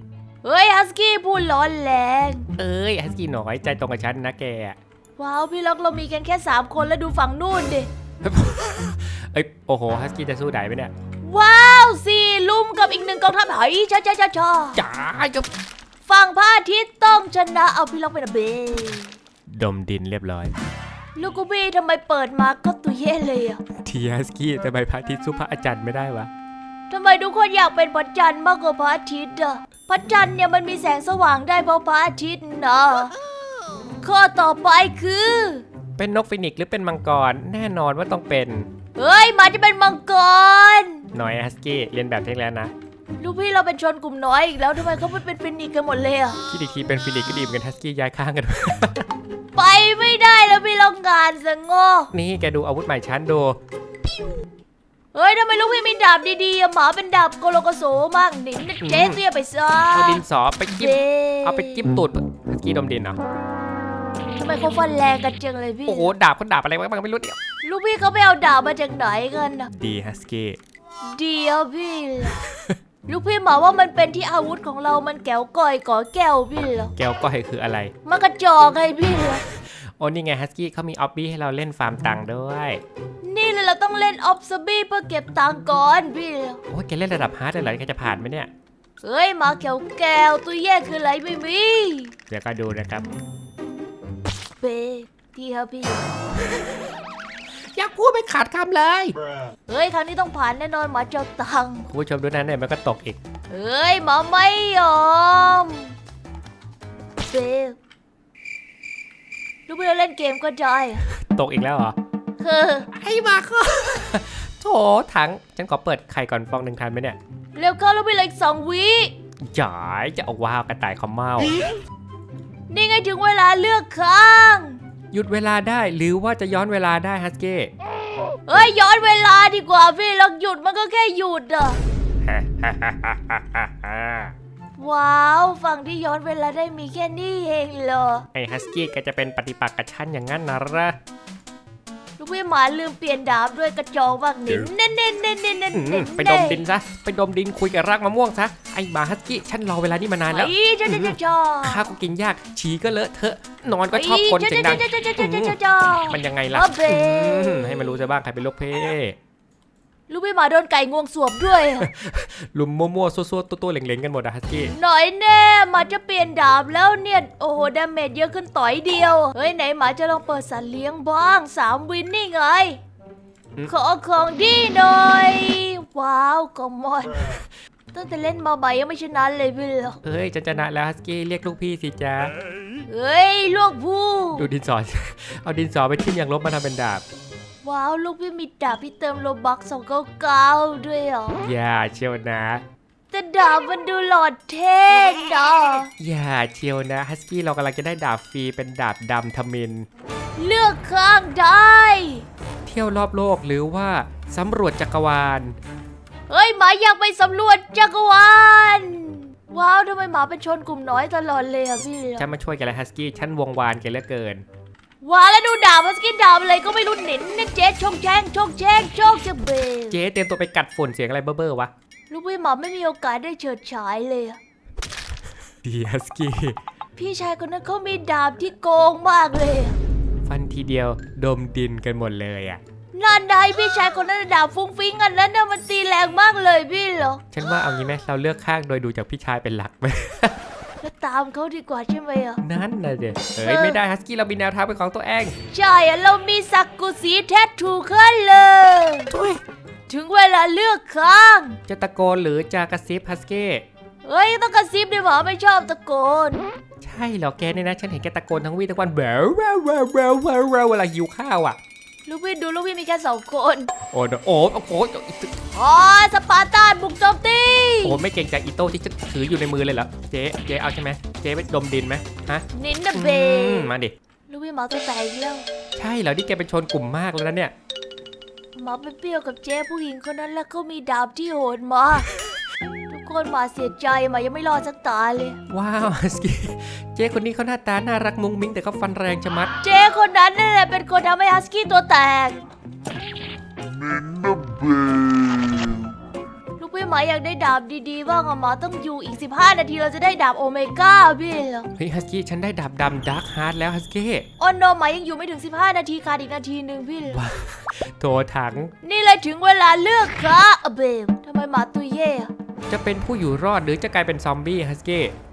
เฮ้ยฮัสกี้พูดร้อนแรง เอ้ยฮัสกี้หน่อยใจตรงกับฉันนะแกว้าวพี่ล็อกเรามีกันแค่ 3 คนแล้วดูฝั่งนู่นดิเอ้ยโอ้โหฮัสกี้จะสู้ได้ไหมเนี่ยว้าวสี่ลุมกับอีกหนึ่งกองทัพเฮ้ยช้าช้าช้าช้าจ๋าจะฝั่งพระอาทิตย์ต้องชนะเอาพี่ล็อกเป็นอะเบดมดินเรียบร้อย ลูกกูบี้ทำไมเปิดมาก็ตุยเย่เลยอะทีฮัสกี้ทำไมพระอาทิตย์สู้พระอาจารย์ไม่ได้วะ ทำไมทุกคนอยากเป็นพระจันทร์มากกว่าพระอาทิตย์อะพระจันทร์เนี่ยมันมีแสงสว่างได้เพราะพระอาทิตย์นะข้อต่อไปคือ เป็นนกฟินิกซ์หรือเป็นมังกร แน่นอนว่าต้องเป็น เฮ้ยหมาจะเป็นมังกร หน่อยฮัสกี้เรียนแบบเทคแล้วนะลูกพี่เราเป็นชนกลุ่มน้อยอีกแล้วทำไมเขาไม่เป็นฟินิกซ์กันหมดเลยอะคิดอีกทีเป็นฟินิกซ์ก็ดีเหมือนกันฮัสกี้ย้ายข้างกัน ไปไม่ได้แล้วพี่ลองงานสงบนี่แกดูอาวุธใหม่ฉันดู เฮ้ยทำไมลูกพี่มีดาบดีๆอะหมาเป็นดาบโกโลโกโสมากหนินะเจ๊เตี้ยไปซะเอาดินสอไปจิ้มเจ๊เอาไปจิ้มตูดฮัสกี้ดมดินเหรอทำไมเขาฟันแรงกันจังเลยพี่ โอ้โห ดาบเขาดาบอะไรวะมันไม่รู้เนี่ยลูกพี่เขาไปเอาดาบมาจากไหนกันนะดีฮัสกี้เดียวพี่ล่ะ ลูกพี่หมาว่ามันเป็นที่อาวุธของเรา มันแก้วก่อยก่อแก้วพี่เหรอแก้วก้อยคืออะไร มันกระจอกไงพี่เหรอโอ้นี่ไงฮัสกี้เขามีออบบี้ให้เราเล่นฟาร์มตังค์ด้วย นี่เลยเราต้องเล่นออฟซบี้เพื่อเก็บตังค์ก่อนพี่เหรอโอ้ยแกเล่นระดับฮาร์ดเลยเหรอแกจะผ่านไหมเนี่ย เฮ้ยหมาแก้วแก้วตัวแย่คืออะไรไม่มีเดี๋ยวก็ดูนะครับเบ้พี่ครับพี่อยาก พูดไม่ขาดคำเลย Bruh. เฮ้ยครั้งนี้ต้องผ่านแน่นอนหมาเจ้าตังค์คุณผู้ชมดูนั้นเนี่ยมันก็ตกอีก เฮ้ยหมาไม่ยอมเบลลูกพี่เราเล่นเกมก็ได้อะตกอีกแล้วเหรอเฮ้อไอ้มาก็โถถังฉันขอเปิดไข่ก่อนฟองหนึ่งทันไหมเนี่ย เร็วเข้าลูกพี่เหลยอีกสองวิจ๋ายจะเอาว้าวกระต่ายขมเมานี่ไงถึงเวลาเลือกข้าง หยุดเวลาได้หรือว่าจะย้อนเวลาได้ฮัสกี้เฮ้ยย้อนเวลาดีกว่าพี่เราหยุดมันก็แค่หยุดอะว้าวฝั่งที่ย้อนเวลาได้มีแค่นี้เองเหรอไอ้ฮัสกี้แกจะเป็นปฏิปักษ์กับฉันอย่างนั้นนะเหรอ ลูกพี่หมาลืมเปลี่ยนดาบด้วยกระจอกบ้างนิเน่นเน่นเน่นเน่นเน่นอืเน่มนไปดมดินซะ ไปดมดินคุยกับรากมะม่วงซะ ไอ้บาฮัสกี้ฉันรอเวลานี้มานานแล้วไอ้จ้าจ้าจ้าจ้าข้าวก็กินยาก ฉี่ก็เลอะเทอะ นอนก็ชอบกลนเสียงดังจ้าจ้าจ้าจ้าจ้าจ้าจ้ามันยังไงล่ะเอาเบอืมให้มันรู้ซะบ้างใครเป็นลูกเพ่ ลูกพี่หมาโดนไก่งวงสวบด้วยอะ ลุมมั่วๆซัวๆตัวๆเหลงๆกันหมดอะฮัสกี้หน่อยแน่หมาจะเปลี่ยนดาบแล้วเนี่ย โอ้โหดาเมจเยอะขึ้นต่อยเดียว เฮ้ย ไหนหมาจะลองเปิดสัตว์เลี้ยงบ้างสามวินนี่ไง ขอของดีหน่อย ว้าวกอมอน Bruh. ตั้งแต่เล่นมาใหม่ยังไม่ชนะเลยพี่เหรอเอ้ยฉันชนะแล้วฮัสกี้เรียกลูกพี่สิจ๊ะเฮ้ยลูกผู้ดูดินสอ เอาดินสอไปทิ่มยางลบมาทำเป็นดาบ ว้าวลูกพี่มีดาบพี่เติมโลบักสองเก้าเก้าด้วยเหรอ อย่าเชียวนะ แต่ดาบมันดูหลอดเท่นะอย่าเชียวนะฮัสกี้เรากำลังจะได้ดาบฟรีเป็นดาบดำทมิน เลือกข้างได้ เที่ยวรอบโลกหรือว่าสำรวจจักรวาล เฮ้ยหมาอยากไปสำรวจจักรวาล ว้าวทำไมหมาเป็นชนกลุ่มน้อยตลอดเลยอะพี่ฉันมาช่วยกันแล้วฮัสกี้ฉันวงวานแกันเหลือเกิน ว้าวแล้วดูดาบมันสกินดาบอะไรก็ไม่รู้เน้นนะเจ๊ชงแช่งชงแช่งโชคจะเบลเจ๊เตรียมตัวไปกัดฝุ่นเสียงอะไรเบ้อๆวะลูกพี่หมาไม่มีโอกาสได้เฉิดฉายเลยอะดีฮัสกี้พี่ชายคนนั้นเขามีดาบที่โกงมากเลยอะฟันทีเดียวดมดินกันหมดเลยอะนั่นนายพี่ชายคนนั้นน่ะด่าฟุ้งฟิ้งอันนั้นน่ะมันตีแรงมากเลยพี่เหรอ ฉันว่าเอางี้ไหมเราเลือกข้างโดยดูจากพี่ชายเป็นหลักไหม แล้วตามเขาดีกว่าใช่ไหมอะ นั่นนะเด็เฮ้ยไม่ได้ฮัสกี้เรามีแนวทางเป็นของตัวเอง ใช่อะเรามีสักกุสีแทททูขึ้นเลยถึงเวลาเลือกข้าง จะตะโกนหรือจะกระซิบฮัสกี้เฮ้ยต้องกระซิบดิหมอไม่ชอบตะโกน ใช่เหรอแกเนี่ยนะ ฉันเห็นแกตะโกนทั้งวี่ทั้งวันแบวแววแววแววแววแววเวลาหิวข้าวอะ ลูกพี่ดูลูกพี่มีแค่สองคน โอ้โหโอ้โหโอ้โหอ๋อสปาร์ตานบุกโจมตีโอ้โหไม่เก่งใจอีโต้ที่จะถืออยู่ในมือเลยเหรอ เจ๊เจ๊เอาใช่ไหมเจ๊ไปดมดินไหมฮะนินนะเบอืมมาดิ ลูกพี่หมอตัวแตกอีกแล้วใช่เหรอที่แกเป็นชนกลุ่มมากแล้วนะเนี่ย หมอไปเปรี้ยวกับเจ๊ผู้หญิงคนนั้นแล้วเขามีดาบที่โหดมากทุก คนหมาเสียใจหมายังไม่รอดสักตาเลย ว้าวฮัสกี้เจ๊คนนี้เขาหน้าตาน่ารักมุ้งมิ้งแต่เขาฟันแรงชะมัด เจ๊คนนั้นนั่นแหละเป็นคนทำให้ฮัสกี้ตัวแตก ลูกพี่หมาอยากได้ดาบดีๆบ้างอะหมาต้องอยู่อีก 15 นาทีเราจะได้ดาบโอเมก้าพี่เหรอเฮ้ยฮัสกี้ฉันได้ดาบดำดาร์คฮาร์ดแล้วฮัสกี้โอ้โนหมายังอยู่ไม่ถึง 15 นาทีขาดอีกนาทีหนึ่งพี่เหรอว้าโถถัง นี่เลยถึงเวลาเลือกค่ะอะเบมทำไมหมาตัวเย่อะ จะเป็นผู้อยู่รอดหรือจะกลายเป็นซอมบี้ฮัสกี้